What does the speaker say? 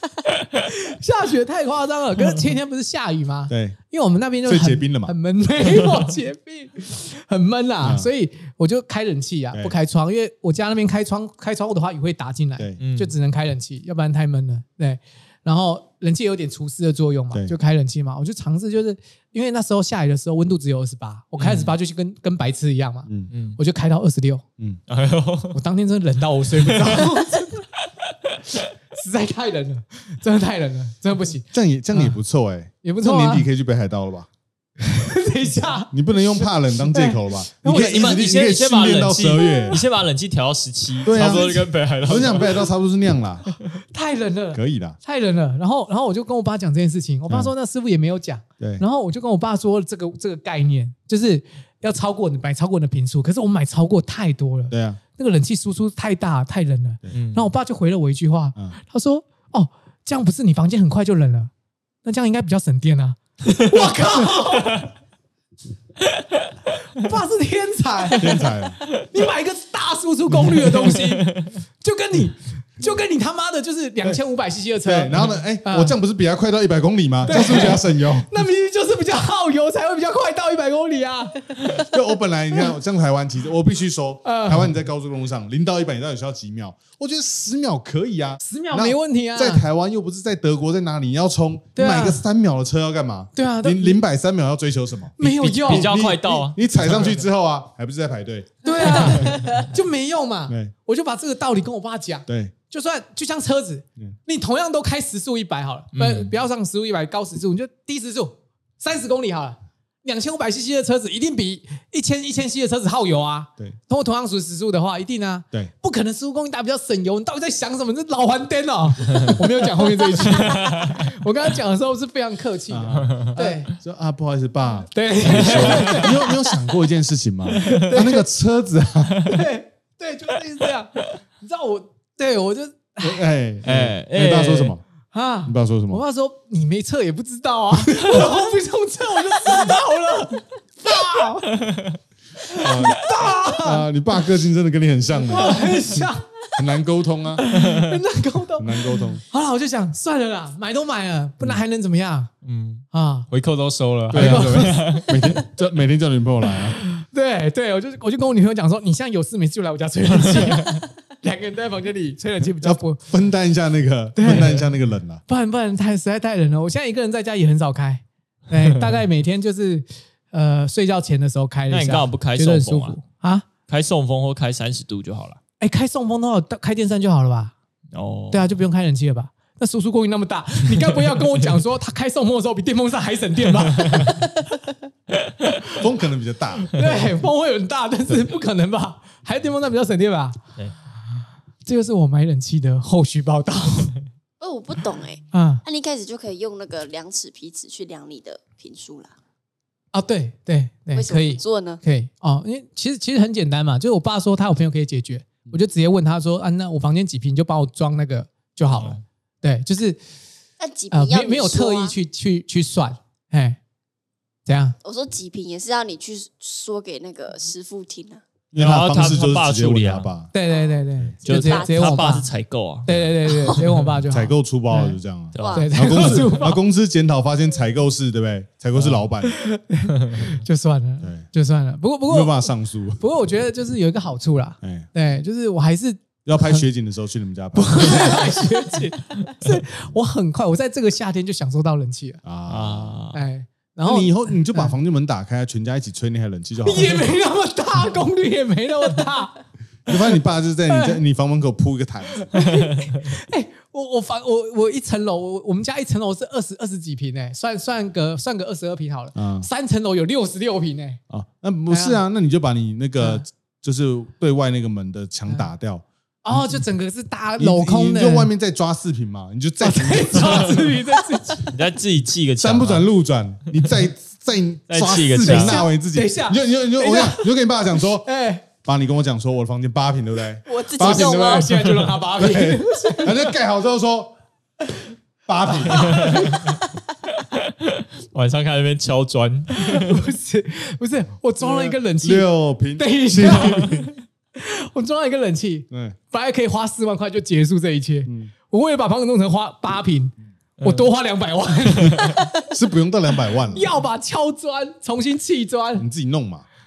下雪太夸张了，可是前天不是下雨吗？嗯对，因为我们那边就所以很结冰了嘛很闷， 没有结冰，很闷啦，嗯所以我就开冷气啊，对不开窗，因为我家那边开窗开窗户的话，雨会打进来，对嗯就只能开冷气，要不然太闷了。对，然后冷气有点除湿的作用嘛对，就开冷气嘛。我就尝试，就是因为那时候下雨的时候温度只有二十八，我开二十八就去跟、跟白痴一样嘛，嗯嗯，我就开到二十六，嗯，哎呦，我当天真的冷到我睡不着， 实在太冷了，真的太冷了，真的不行，这样也这样也不错哎，也不这错、样啊。年底可以去北海道了吧？等一下，你不能用怕冷当借口了吧？那你我可以一你直们你可先以你训先把练到冷十气二 月你。先把冷气调到十七，对啊差不多就跟北海道。我跟你讲，北海道差不多是那样啦，太冷了，可以啦。太冷了。然后，然后我就跟我爸讲这件事情，我爸说那师傅也没有讲。 对，然后我就跟我爸说这个这个概念，就是要超过你买超过你的频数，可是我买超过太多了，对啊，那个冷气输出太大太冷了。嗯然后我爸就回了我一句话，嗯，他说：“哦，这样不是你房间很快就冷了，那这样应该比较省电 啊。”我靠！我爸是天才，天才啊，你买一个大输出功率的东西， 就跟你就跟你他妈的就是两千五百 CC 的车，对，然后呢？哎，嗯我这样不是比他快到一百公里吗？这样是不是比他省油？那明明就是比较耗油才会比较快到一百公 里啊！就我本来你看，我像台湾，其实我必须说，嗯台湾你在高速公路上零到一百，你到底需要几秒？我觉得十秒可以啊，十秒没问题啊，在台湾又不是在德国，在哪里？你要冲，你对啊买个三秒的车要干嘛？对啊对零零百三秒要追求什么？没有用，比比较快到啊你你踩上去之后啊， 还不是在排队？对啊，就没用嘛对。我就把这个道理跟我爸讲，对，就算就像车子嗯，你同样都开时速一百好了，不嗯不要上时速一百，高时速你就低时速三十公里好了。两千五百 CC 的车子一定比一千一千 CC 的车子耗油啊！对，通过同样时时速的话，一定啊，对，不可能十五公里打比较省油。你到底在想什么？你这老还颠 哦！我没有讲后面这一句，我刚刚讲的时候是非常客气的，对说啊，不好意思，爸，对。你有你有想过一件事情吗？他那个车子啊，对对，就类似这样。你知道我，对我就哎哎哎，哎，你爸说什么？啊你，爸说什我么？爸说你没测也不知道啊，我说我不用测我就知道了。操，呃啊，你爸个性真的跟你很像的，很像，很难沟通 啊，很难沟很通。难沟通。好了，我就想算了啦，买都买了，不然还能怎么样嗯，啊？回扣都收 了，对啊，对每天叫每天叫女朋友来啊，对对，我就我就跟我女朋友讲说，你现在有事没事就来我家吹冷 气，两个人都在房间里吹冷气比较要不，分担一下那个，分担一下那个冷啊。不然不然太实在太冷了。我现在一个人在家也很少开， 哎，大概每天就是呃睡觉前的时候开一下。那你干嘛不开觉得很送舒风啊服啊？开送风或开三十度就好了。哎，开送风的话，到开电扇就好了吧？哦，对啊，就不用开冷气了吧？那输出功率那么大，你该不会要跟我讲说，它开送风的时候比电风扇还省电吧？风可能比较 大， 对，风会很大，但是不可能吧？还是电风扇比较省电吧？对，这就是我买冷气的后续报道哦，我不懂哎，啊那你一开始就可以用那个量尺皮尺去量你的频数啦，啊！对对对为，什可么以不做呢？可以哦，因为其实其实很简单嘛，就是我爸说他有朋友可以解决，嗯我就直接问他说啊，那我房间几平，你就帮我装那个就好了。对，就是那几呃，瓶要没你没有说特啊意，去去去算，哎，怎样？我说几瓶也是让你去说给那个师傅听啊。因为他的然后方他式就是他爸直接处问理他啊爸，对对对对，就直接他直接问他我爸是采购啊，对对对对，直接问我爸就好。采购出包了就这 样啊。对吧哇？对然后采公购司是，然后公司检讨发现采购是对不对？啊采购是老板，没就算了对，就算了。不过不有过办法上诉。 不过，我觉得就是有一个好处啦，哎，对，就是我还是要拍雪景的时候去你们家拍学姐，是我很快，我在这个夏天就享受到冷气了， 啊。啊，哎，然然后后你以后你就把房间门打开，啊全家一起吹那台冷气就好 了。也没那么大，功率也没那么大。 你发现你爸就是在你家你房门口铺一个毯 子，我我房我我一层楼，我我们家一层楼是二十二十几平哎、算算个算个二十二平好了，嗯三层楼有六十六平哎，啊，那不是啊，那你就把你那个嗯就是对外那个门的墙打掉，哦，就整个是大你镂嗯空你的，哦就外面再抓四瓶嘛，你就再 抓自己在自己。 你再自己 记个啊山不转路，路转，你再再再抓砌一四个瓶墙纳为自己。等一下你就你就你就等一我下讲，你就跟你爸讲说，哎，爸，你跟我讲说我的房间八平对不对？我自八己平对用不啊吗对？？现在就让他八平对，然后就盖好之后说八平，晚上看那边敲砖， 不是不是，我 装了一个冷气，六平，等一下， 我装了一个冷气，对，本来可以花四万块就结束这一切，嗯，我为了把房子弄成花八平，我多花两百万， 是不用到两百万了，要把敲砖重新砌砖，你自己弄嘛。